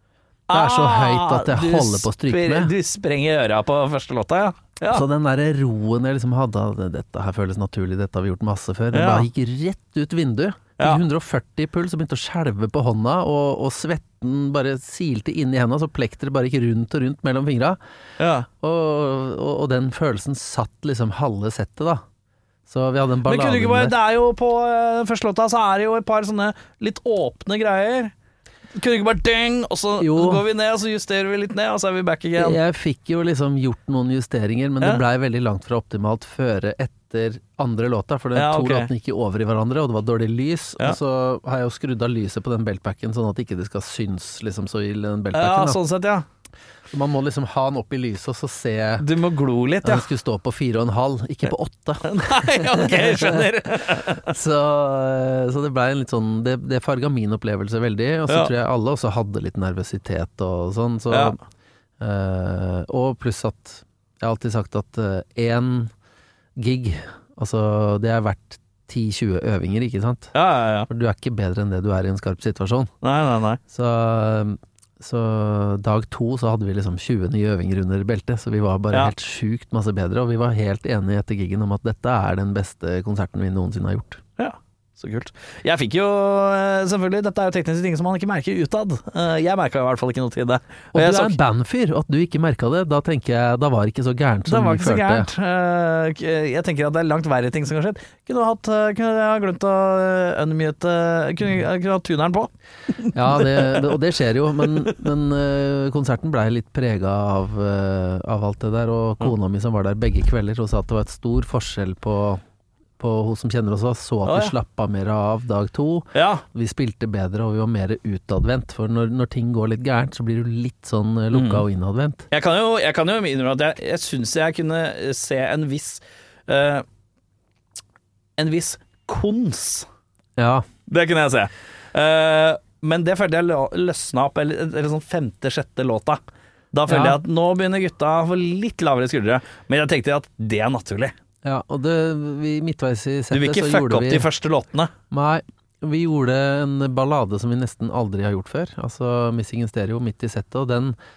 Det er så høyt at jeg Ah, holder på å stryke med. Du sprenger øra på første låta, ja. Ja. Så den derre roen jeg liksom hadde av dette her føles naturlig, dette har vi gjort masse før, den Ja. bare gikk rett ut vinduet. Ja. 140 puls og begynte å skjelve på hånda, og, og svetten bare silte inn i hendene, så plekteret bare gikk rundt og rundt mellom fingra. ja. Og, og, og den følelsen satt liksom halve settet, da. Så vi hadde en Men kunne du ikke bare, det er jo på den første låta så er det jo et par sånne litt åpne greier. Kunne ikke bare ding, og så Jo. går vi ned, og så justerer vi litt ned, og så er vi back again. Jeg fikk jo liksom gjort noen justeringer, men Ja. det blei veldig langt fra optimalt føre etter andre låta, for det Ja, to ok. låtene gikk over i hverandre, og det var dårlig lys. Ja. Og så har jeg jo skrudd av lyset på den beltpacken, sånn at ikke det skal synes liksom så ille, den beltpacken. Ja, sånn sett, ja. Så man må liksom ha den opp i lyset, og så se Du må glo litt, ja. Den skulle stå på fire og en halv, ikke på åtte. Nei, ok, skjønner. Så, så det blei en litt sånn Det, det farga min opplevelse veldig, og så Ja. tror jeg alle også hadde litt nervøsitet og sånn. Så, Ja. eh, og pluss at jeg har alltid sagt at én gig, altså det er verdt 10-20 øvinger, ikke sant? Ja, ja, ja. For du er ikke bedre enn det du er i en skarp situasjon. Nei, nei, nei. Så, så dag to så hadde vi liksom 20 nye øvinger under beltet, så vi var bare Ja. helt sjukt masse bedre, og vi var helt enige etter gigen om at dette er den beste konserten vi noensinne har gjort. Ja, så kult. Jeg fikk jo eh, selvfølgelig Dette er jo tekniske ting som man ikke merker utad. Eh, Jeg merka i hvert fall ikke noe til det. Og og du er en bandfyr, og at du ikke merka det, da tenker jeg da var det ikke så gærent Det som var ikke så følte. gærent. Eh, Jeg tenker at det er langt verre ting som kan skje. Kunne du hatt Kunne jeg ha glemt å unmute Kunne kunne hatt tuneren på? Ja, det, det, og det skjer jo, men, men konserten blei litt prega av, av alt det der, og kona mi som var der begge kvelder, hun sa at det var et stor forskjell på på hun som kjenner oss, så at vi ja. slappa mer av dag to. Ja. Vi spilte bedre, og vi var mer utadvendt. For når, når ting går litt gærent, så blir du litt sånn eh, lukka Mm. og innadvendt. Jeg kan jo, jeg kan jo innrømme at jeg, jeg syns jeg kunne se en viss uh, En viss kons. Ja. Det kunne jeg se. Uh, men det følte jeg lø- løsna opp, eller, eller sånn femte-sjette låta. Da følte Ja. jeg at nå begynner gutta å få litt lavere skuldre. Men jeg tenkte at det er naturlig. Ja og det, vi midtveis i Du vil ikke fucke opp vi de første låtene. Nei, vi gjorde en ballade som vi nesten aldri har gjort før. Altså 'Missing in Stereo' midt i settet, og den